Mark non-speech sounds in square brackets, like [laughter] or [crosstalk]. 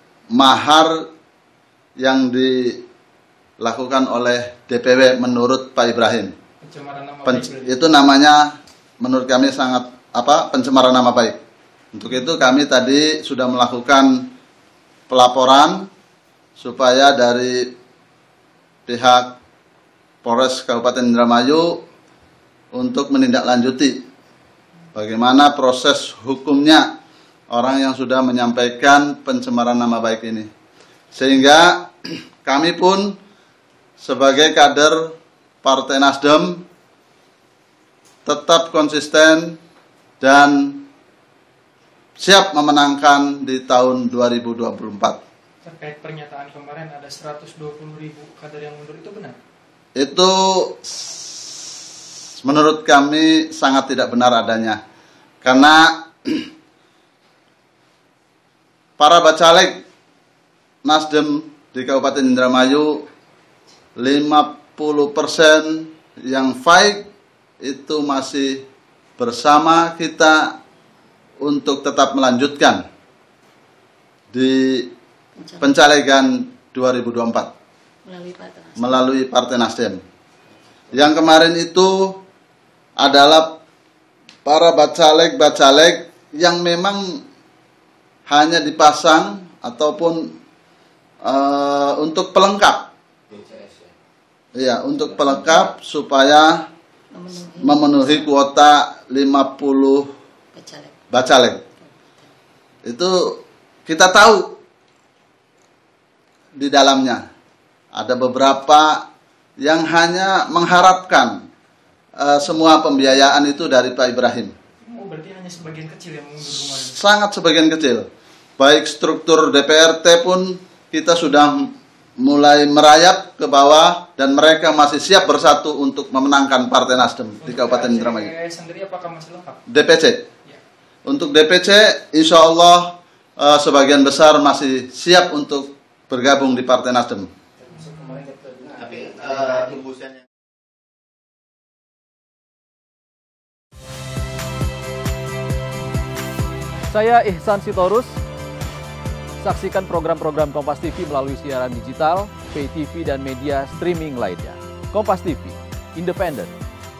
mahar yang dilakukan oleh DPW menurut Pak Ibrahim. pencemaran nama Pen- baik berarti. itu namanya menurut kami sangat apa pencemaran nama baik. Untuk itu kami tadi sudah melakukan pelaporan supaya dari pihak Polres Kabupaten Indramayu untuk menindaklanjuti bagaimana proses hukumnya orang yang sudah menyampaikan pencemaran nama baik ini. Sehingga [clears throat] kami pun sebagai kader Partai Nasdem tetap konsisten dan siap memenangkan di tahun 2024. terkait pernyataan kemarin ada 120 ribu kader yang mundur itu benar Itu menurut kami sangat tidak benar adanya. Karena [clears throat] para bacalek Nasdem di Kabupaten Indramayu 50% yang fight itu masih bersama kita untuk tetap melanjutkan di pencalegan 2024 melalui Partai Nasdem. melalui Partai Nasdem. Yang kemarin itu adalah para bacalek-bacalek yang memang hanya dipasang ataupun eh, untuk pelengkap. Iya, untuk pelengkap supaya memenuhi memenuhi kuota 50 bacalek. bacalek. Itu kita tahu di dalamnya ada beberapa yang hanya mengharapkan eh, semua pembiayaan itu dari Pak Ibrahim. oh berarti hanya sebagian kecil yang Sangat sebagian kecil. Baik struktur DPRT pun kita sudah mulai merayap ke bawah dan mereka masih siap bersatu untuk memenangkan Partai Nasdem di Kabupaten Indramayu. Sendiri apakah masih lengkap DPC. ya Untuk DPC, insya Allah eh, sebagian besar masih siap untuk bergabung di Partai Nasdem. Tapi eh, tembusannya Saya Ihsan Sitorus. Saksikan program-program Kompas TV melalui siaran digital, pay TV dan media streaming lainnya. Kompas TV, independen,